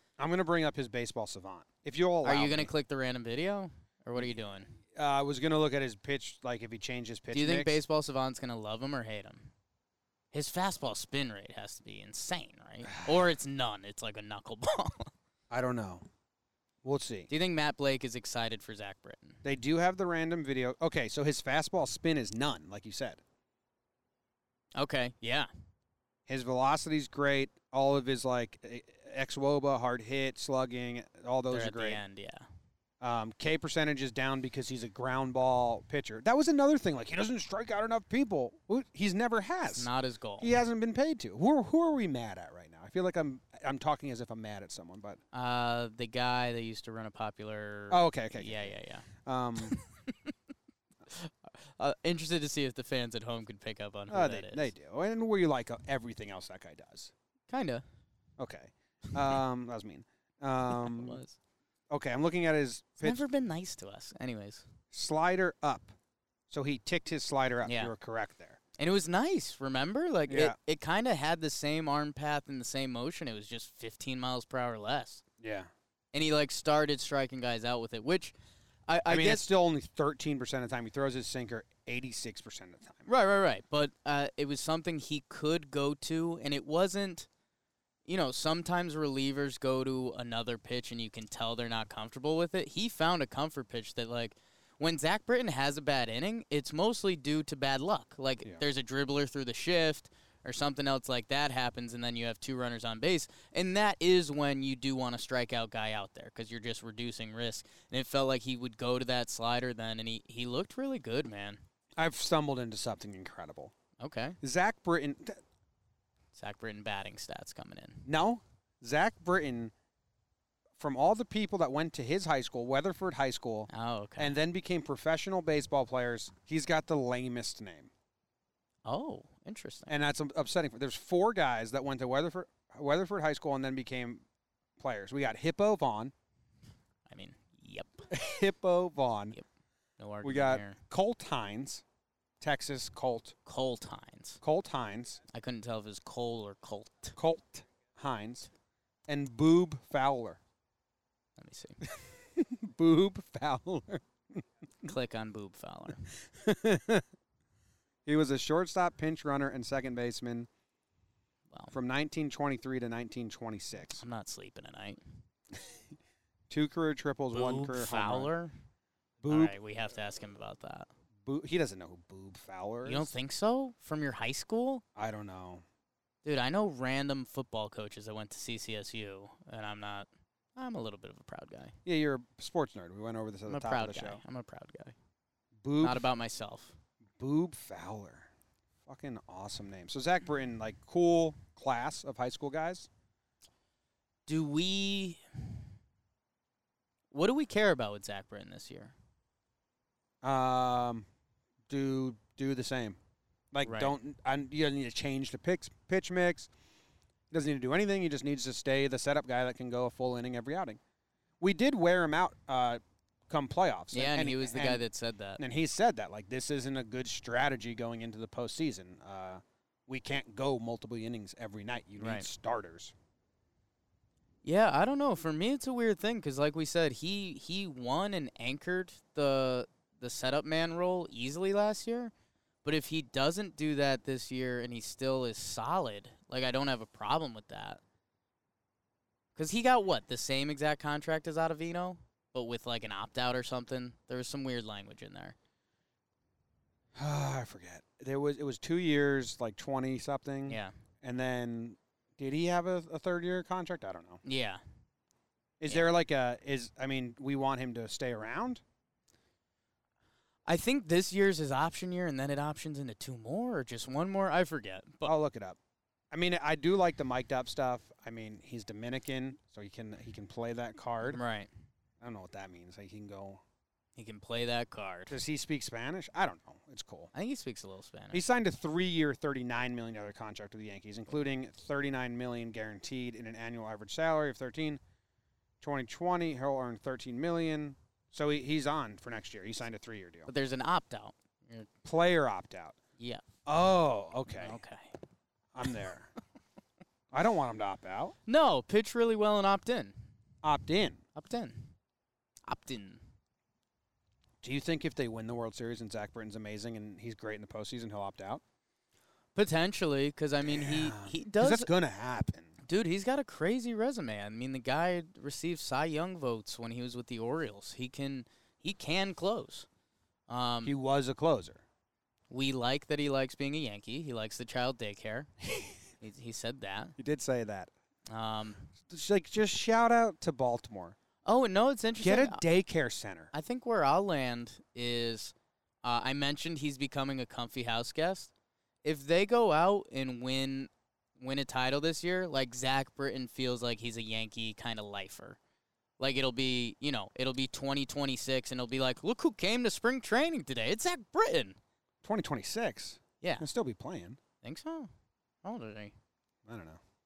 I'm gonna bring up his baseball savant. If you'll allow are you me. gonna click the random video, or what are you doing? Uh, I was gonna look at his pitch, like if he changed his pitch. Do you think mix. baseball savant's gonna love him or hate him? His fastball spin rate has to be insane, right? or it's none. It's like a knuckleball. I don't know. We'll see. Do you think Matt Blake is excited for Zach Britton? They do have the random video. Okay, so his fastball spin is none, like you said. Okay, yeah, His velocity's great. All of his like e- ex woba, hard hit, slugging, all those they're are at great. the end, yeah. Um, K percentage is down because he's a ground ball pitcher. That was another thing. Like he doesn't strike out enough people. Who- He's never It's has. not his goal. He hasn't been paid to. Who are, who are we mad at right now? I feel like I'm I'm talking as if I'm mad at someone, but Uh, the guy that used to run a popular. oh okay okay. okay. Yeah, yeah, yeah. Um, Uh, interested to see if the fans at home could pick up on who oh, that they, is. they do, and we like uh, everything else that guy does. Kinda. Okay, um, that was mean. Um, was. Okay, I'm looking at his It's pitch never been nice to us, anyways. slider up. So he ticked his slider up. Yeah. You were correct there. And it was nice, remember? Like Yeah. it, it kind of had the same arm path and the same motion. It was just 15 miles per hour less. Yeah. And he like started striking guys out with it, which I, I, I, mean, it's guess still only 13% of the time. He throws his sinker 86% of the time. right, right, right. But uh, it was something he could go to, and it wasn't. You know, sometimes relievers go to another pitch and you can tell they're not comfortable with it. He found a comfort pitch that, like, when Zach Britton has a bad inning, it's mostly due to bad luck. Like Yeah. there's a dribbler through the shift or something else like that happens, and then you have two runners on base, and that is when you do want to strike out guy out there because you're just reducing risk. And it felt like he would go to that slider then, and he he looked really good, man. I've stumbled into something incredible. Okay, Zach Britton. th- Zach Britton batting stats coming in. No, Zach Britton, from all the people that went to his high school, Weatherford High School, Oh, okay. and then became professional baseball players, he's got the lamest name. oh, interesting. and that's um, upsetting. for- There's four guys that went to Weatherford Weatherford High School and then became players. We got Hippo Vaughn, I mean, yep. Hippo Vaughn. No argument we got here. Colt Hines, Texas Colt, Colt Hines. Colt Hines, I couldn't tell if it was Cole or Colt. Colt Hines, and Boob Fowler. Let me see. Boob Fowler. Click on Boob Fowler. he was a shortstop, pinch runner, and second baseman Well, from 1923 to 1926. I'm not sleeping tonight. Two career triples, one Boob career home run. Fowler. All Boob, right, we have to ask him about that. Boob. He doesn't know who Boob Fowler is. You don't think so? From your high school, I don't know. dude? I know random football coaches that went to CCSU, and I'm not. I'm a little bit of a proud guy. Yeah, you're a sports nerd. We went over this at I'm the a top proud of the guy. show. I'm a proud guy. Boob, Not about myself. Boob Fowler. Fucking awesome name. So Zach Britton, like cool class of high school guys. Do we? What do we care about with Zach Britton this year? Um, do do the same. Like Right. don't I, you don't need to change the picks, pitch mix. He doesn't need to do anything. He just needs to stay the setup guy that can go a full inning every outing. We did wear him out uh, come playoffs. yeah, and, he was the guy that said that. And he said that like this isn't a good strategy going into the postseason. Uh, we can't go multiple innings every night. You need Right. starters. Yeah, I don't know. For me, it's a weird thing because, like we said, he he won and anchored the the setup man role easily last year. But if he doesn't do that this year and he still is solid, like I don't have a problem with that. Because he got what the same exact contract as Ottavino, but with like an opt out or something. There was some weird language in there. I forget. There was it was two years, like twenty something. Yeah, And then did he have a, a third year contract? I don't know. yeah. Is Yeah. there like a is I mean, we want him to stay around? I think this year's his option year, and then it options into two more or just one more. I forget. But I'll look it up. I mean, I do like the mic'd up stuff. I mean, he's Dominican, so he can he can play that card. right, I don't know what that means. Like he can go. he can play that card. Does he speak Spanish? I don't know. It's cool. I think he speaks a little Spanish. He signed a three-year, thirty-nine million dollar contract with the Yankees, including thirty-nine million guaranteed and an annual average salary of thirteen. 2020, he'll earn thirteen million. So he, he's on for next year. He signed a three-year deal. but there's an opt out. Player opt-out. Yeah. Oh, okay. Okay. I'm there. I don't want him to opt out. No, pitch really well and opt in. Opt in. Opt in. Opt in. Do you think if they win the World Series and Zach Britton's amazing and he's great in the postseason, he'll opt out? Potentially, because I mean, Damn. he he 'Cause does. that's gonna happen. dude, he's got a crazy resume. I mean, the guy received Cy Young votes when he was with the Orioles. He can he can close. Um, He was a closer. we like that he likes being a Yankee. He likes the child daycare. he, he said that. He did say that. Um, Just, like, just shout out to Baltimore. oh and no, it's interesting. Get a daycare center. I think where I'll land is uh, I mentioned he's becoming a comfy house guest. If they go out and win win a title this year, like Zach Britton feels like he's a Yankee kind of lifer. Like it'll be, you know, it'll be 2026 and it'll be like, look who came to spring training today. It's Zach Britton. 2026. Yeah. He'll still be playing. Think so? How old is he? I don't